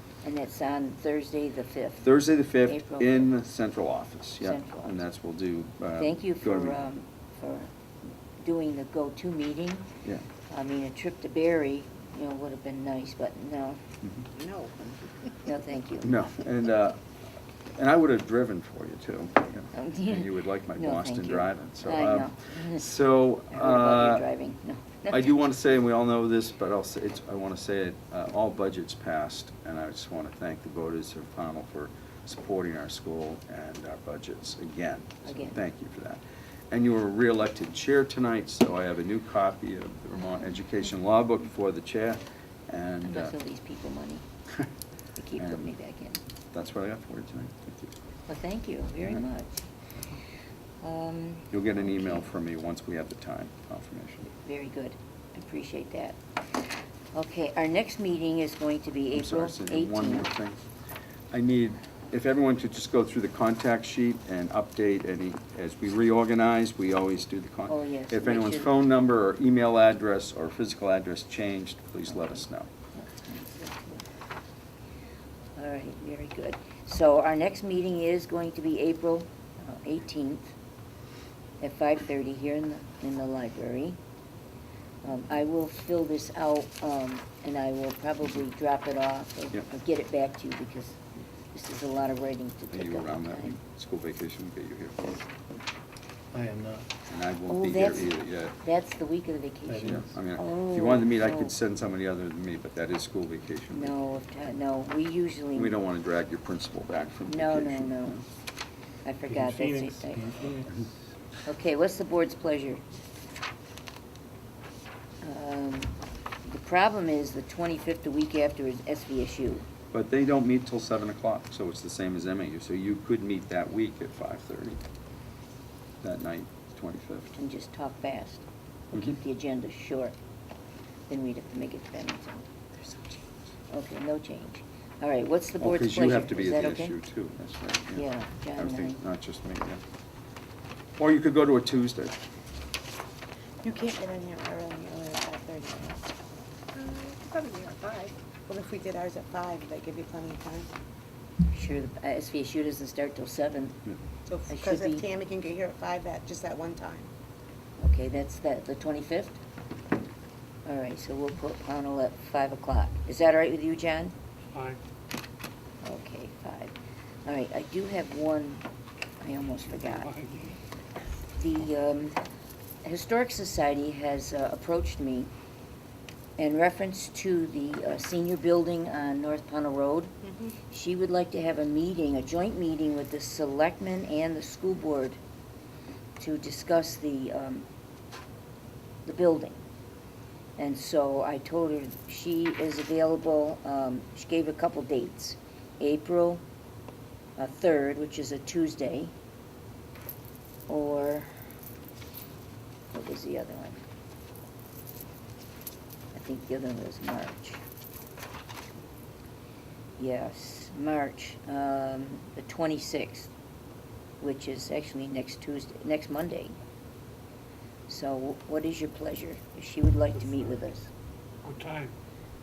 And it's on Thursday, the 5th. Thursday, the fifth, April. in the central office, yeah, Central and office. that's, we'll do. uh, Thank you for, Gordon. um, for doing the go-to meeting. Yeah. I mean, a trip to Barry, you know, would have been nice, but no, Mhm. No. no, thank you. No, and, uh, and I would have driven for you too. you know, Oh, And you would like my no, Boston thank you. driving, so. I um, know. So. I heard about uh, you driving, no. I do want to say, and we all know this, but I'll say, it's, I want to say it, uh, all budgets passed, and I just want to thank the voters of Pownell for supporting our school and our budgets again. So Again. Thank you for that. And you were re-elected chair tonight, so I have a new copy of the Vermont Education Law Book for the chair, I'm and uh, gonna sell these people money to keep And- putting me back in. that's what I got for you tonight. Thank you. Well, thank you very Yeah. much. Um, You'll get an email okay. from me once we have the time confirmation. Very good. I appreciate that. Okay, our next meeting is going to be I'm sorry, April Cindy, One more 18th. thing. I need, if everyone could just go through the contact sheet and update any, as we reorganize, we always do the con. Oh, yes, If we anyone's should- phone number or email address or physical address changed, please let us know. All right, very good. So our next meeting is going to be April uh, 18th at 5:30 here in the, in the library. Um, I will fill this out, um, and I will probably drop it off or- Yep. or get it back to you because this is a lot of writing to Are take you up around the that week? time. School vacation, will get you here. I am not. And I Oh, won't be here that's- Oh, either, yeah. That's the week of the vacation. Yeah, I mean, if you wanted to meet, I could send. send somebody other than me, but that is school vacation. week. No, uh, no, we usually. We don't want to drag your principal back from No, vacation. no, no. I forgot, that's Phoenix, it. I- in Phoenix. Okay, what's the board's pleasure? Um, The problem is the 25th, the week after, is SVSU. But they don't meet till seven o'clock, so it's the same as MAU, so you could meet that week at five thirty, that night, twenty-fifth. And just talk fast. We'll keep Mhm. the agenda short. Then we'd have to make it to Bennington. There's no change. Okay, no change. All right, what's the board's Oh, Because you pleasure? have to be Is at that the okay? issue too, that's right. Yeah, John I think, and I. not just me, yeah. Or you could go to a Tuesday. You can't get in here early, earlier at five thirty. Mm, Probably be at five. Well, if we did ours at five, would that give you plenty of time? Sure, the uh, SVSU doesn't start till seven. Yeah. So, I because should if be- Tammy can get here at five, that, just that one time. Okay, that's that, the twenty-fifth? All right, so we'll put Pownell at five o'clock. Is that all right with you, John? Aye. Okay, five. All right, I do have one, I almost forgot. The um, Historic Society has uh, approached me in reference to the uh, senior building on North Pownell Road. Mm-hmm. She would like to have a meeting, a joint meeting with the selectmen and the school board to discuss the, um, the building. And so I told her she is available, um, she gave a couple dates. April uh, 3rd, which is a Tuesday, or, what was the other one? I think the other one was March. Yes, March, um, the 26th, which is actually next Tuesday, next Monday. So what is your pleasure? She would like to meet with us. What time?